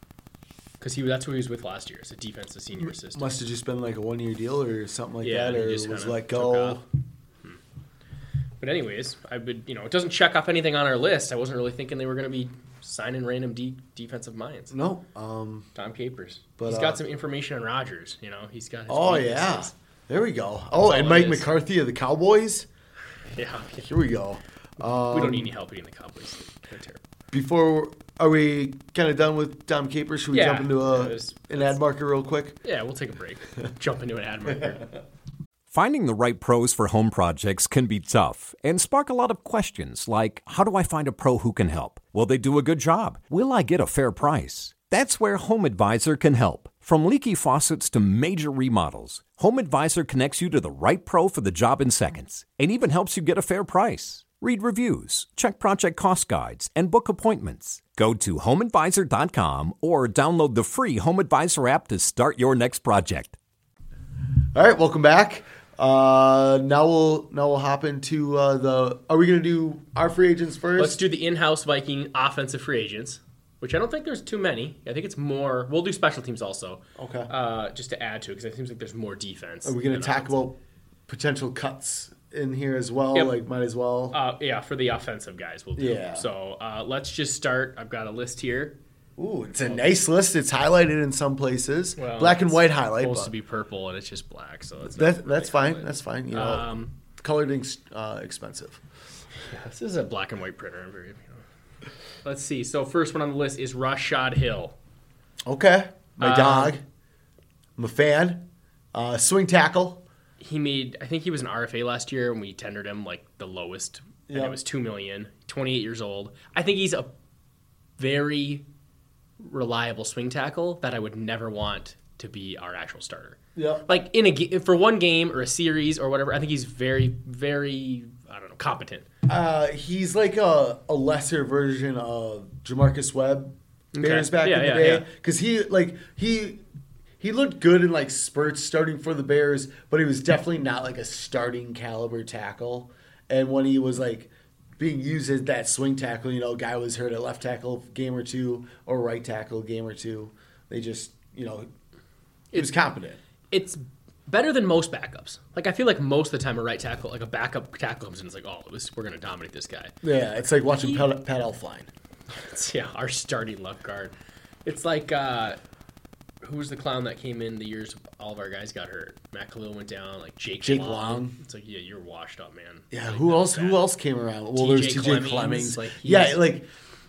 because he that's who he was with last year, as a defensive senior assistant. Must have just been like a one year deal or something like Yeah, that, he or just was kinda let took go. off. But anyways, I would you know it doesn't check off anything on our list. I wasn't really thinking they were going to be signing random de- defensive minds. No, um, Tom Capers. But, he's uh, got some information on Rogers. You know, he's got. His Oh weaknesses. yeah, there we go. Oh, all and it Mike is. McCarthy of the Cowboys. Yeah, Here we go. Um, we don't need any help getting the Cowboys. They're terrible. Before are we kind of done with Dom Capers? Should we Yeah. jump into a Yeah, there's- an ad market real quick? Yeah, we'll take a break. Jump into an ad marker. Finding the right pros for home projects can be tough and spark a lot of questions like how do I find a pro who can help? Will they do a good job? Will I get a fair price? That's where Home Advisor can help. From leaky faucets to major remodels, Home Advisor connects you to the right pro for the job in seconds and even helps you get a fair price. Read reviews, check project cost guides, and book appointments. Go to homeadvisor.com or download the free Home Advisor app to start your next project. All right, welcome back. Uh, now we'll now we'll hop into uh, the. Are we gonna do our free agents 1st Let's do the in-house Viking offensive free agents, which I don't think there's too many. I think it's more. We'll do special teams also. Okay. Uh, just to add to it, because it seems like there's more defense. are we gonna than talk offense. about potential cuts in here as well? Yep. Like, might as well. Uh, yeah, for the offensive guys, we'll do. Yeah. So uh, let's just start. I've got a list here. Ooh, it's a nice list. It's highlighted in some places, Well, black and Um, it's white highlight. supposed but to be purple, and it's just black. So it's not That, that's really fine. That's fine. You know, Um, coloring's uh, expensive. This is a black and white printer. I'm very, you know. Let's see. So first one on the list is Rashad Hill. Okay. My Uh, dog. I'm a fan. Uh, swing tackle. He made. I think he was an RFA last year, and we tendered him like the lowest, and Yeah. it was two million. Twenty eight years old. I think he's a very reliable swing tackle that I would never want to be our actual starter. Yeah. Like in a ga- for one game or a series or whatever. I think he's very, very. I don't know, competent. Uh, he's like a, a lesser version of Jamarcus Webb Bears back Yeah, in the yeah, day yeah. because he like he he looked good in like spurts starting for the Bears, but he was definitely not like a starting caliber tackle. And when he was like being used as that swing tackle, you know, guy was hurt at left tackle game or two or right tackle game or two. They just you know, he was competent. it's better than most backups. Like I feel like most of the time a right tackle, like a backup tackle comes in, it's like, oh, this we're gonna dominate this guy. Yeah, it's like watching Pat, Pat Elfline. It's, yeah, our starting left guard. It's like uh, who was the clown that came in the years all of our guys got hurt? Matt Khalil went down, like Jake. Jake Long. Long. It's like yeah, you're washed up, man. Yeah, Like, who that else? was bad. Who else came around? Well, T.J. there's T.J. Clemmings, Clemmings. like, yeah, he's- like